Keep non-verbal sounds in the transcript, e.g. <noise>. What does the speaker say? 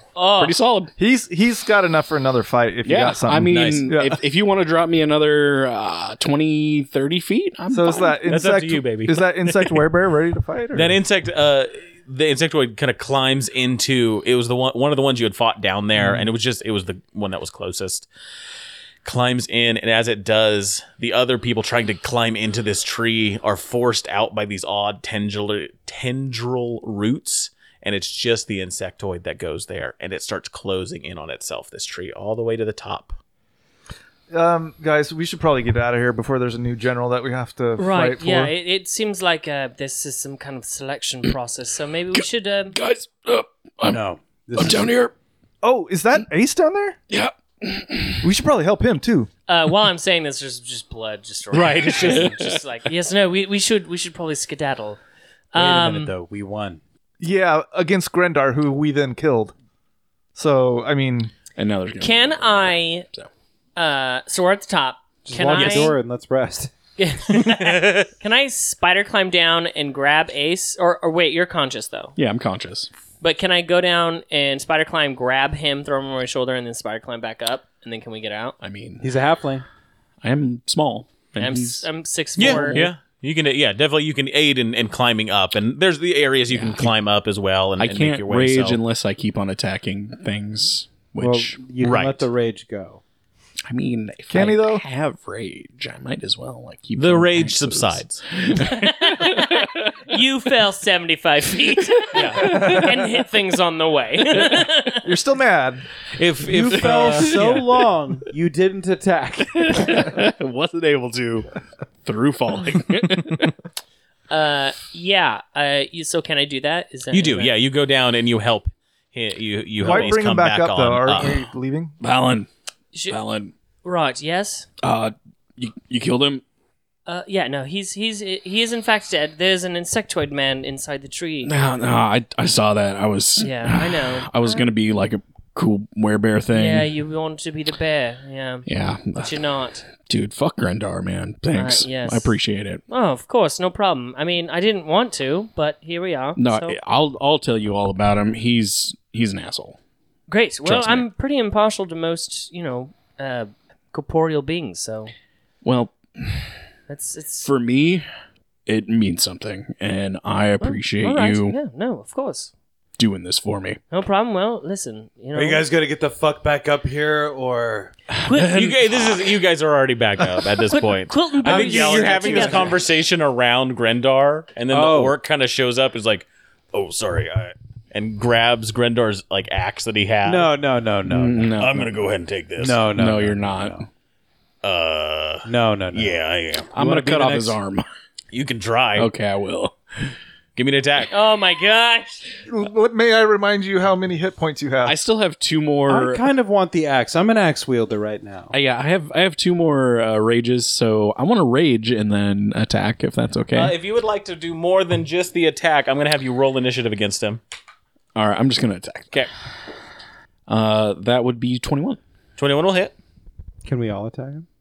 oh, pretty solid. He's he's got enough for another fight. If you Yeah, got something, I mean, nice. Yeah. if, if you want to drop me another uh, 20, 30 feet, I'm so is fine. that insect? That's up to you, baby. Is <laughs> that insect werebear ready to fight? Or? That insect, uh, the insectoid kind of climbs into. It was the one one of the ones you had fought down there, and it was just it was the one that was closest. Climbs in, and as it does, the other people trying to climb into this tree are forced out by these odd tendril tendril roots. And it's just the insectoid that goes there, and it starts closing in on itself. This tree, all the way to the top. um, guys, we should probably get out of here before there's a new general that we have to right. fight for. Yeah. It, it seems like uh, this is some kind of <clears throat> selection process. So maybe we should. Um, Guys, uh, I'm, no. This I'm is- down here. oh, is that Ace down there? Yeah. We should probably help him too. uh, while I'm saying this, there's just blood just around. Right. <laughs> It's just, just like yes, no. We, we should we should probably skedaddle. Wait a Um, minute though, we won. Yeah, against Grendar, who we then killed. So I mean, And now there's gonna can be- I? So. Uh, so we're at the top. Just can lock I? the door and let's rest. <laughs> Can I spider climb down and grab Ace? Or, or wait, you're conscious though. Yeah, I'm conscious. But can I go down and spider climb, grab him, throw him over my shoulder, and then spider climb back up? And then can we get out? I mean, He's a halfling. I am small. and I'm he's- s- I'm six Yeah, four. yeah. You can, yeah, definitely. You can aid in, in climbing up, and there's the areas you can climb up as well. And, I and make can't your way, rage so- unless I keep on attacking things. Well, Which you can right. let the rage go. I mean, if Can I he, though? have rage, I might as well like keep the on rage axes. <laughs> subsides. You fell seventy five feet <laughs> and hit things on the way. <laughs> you're <laughs> still mad. If You if uh, fell so long, you didn't attack. <laughs> wasn't able <laughs> to through falling. <laughs> uh, yeah. Uh, you, so can I do that? Is that you do, anywhere? yeah, you go down and you help. hi- You you help Why Ace bring him come back, up on uh, though? Are up. we leaving? Valen, Sh- Valen, right. Yes. uh, you, you killed him. Uh, yeah. No. He's he's he is in fact dead. There's an insectoid man inside the tree. No, no, I, I saw that. I was Yeah, I know. <sighs> I was gonna be like a cool bear thing. Yeah, you want to be the bear. Yeah. yeah, But you're not. dude, fuck Grendar, man. Thanks, Uh, yes. I appreciate it. Oh, of course, no problem. I mean, I didn't want to, but here we are. No, so- I'll I'll tell you all about him. He's he's an asshole. great. Well, trust me. I'm pretty impartial to most, you know, uh, corporeal beings, so Well, that's it's for me, it means something, and I well, appreciate all right. you Yeah, no, of course, doing this for me. no problem. Well, listen, you know, gonna get the fuck back up here, or You guys, this is you guys are already back up at this point. Quilton I think Brothers you're, together. having this conversation around Grendar, and then Oh. the orc kind of shows up. Is like, oh, sorry, I, and grabs Grendar's like axe that he had. no, no, no, no, no, No, I'm gonna go ahead and take this. no, Mm. no, no, you're not. Uh, No, no, no. yeah, I am. I'm gonna wanna <laughs> be cut the off Oh, next- his arm. You can try. okay, I will. Give me an <laughs> attack. Oh my gosh. L- May I remind you how many hit points you have? I still have two more. I kind of want the axe. I'm an axe wielder right now. Uh, yeah, I have I have two more uh, rages, so I want to rage and then attack if that's okay. Uh, if you would like to do more than just the attack, I'm going to have you roll initiative against him. All right, I'm just gonna attack. Okay. Uh, that would be 21. 21 will hit. Can we all attack him?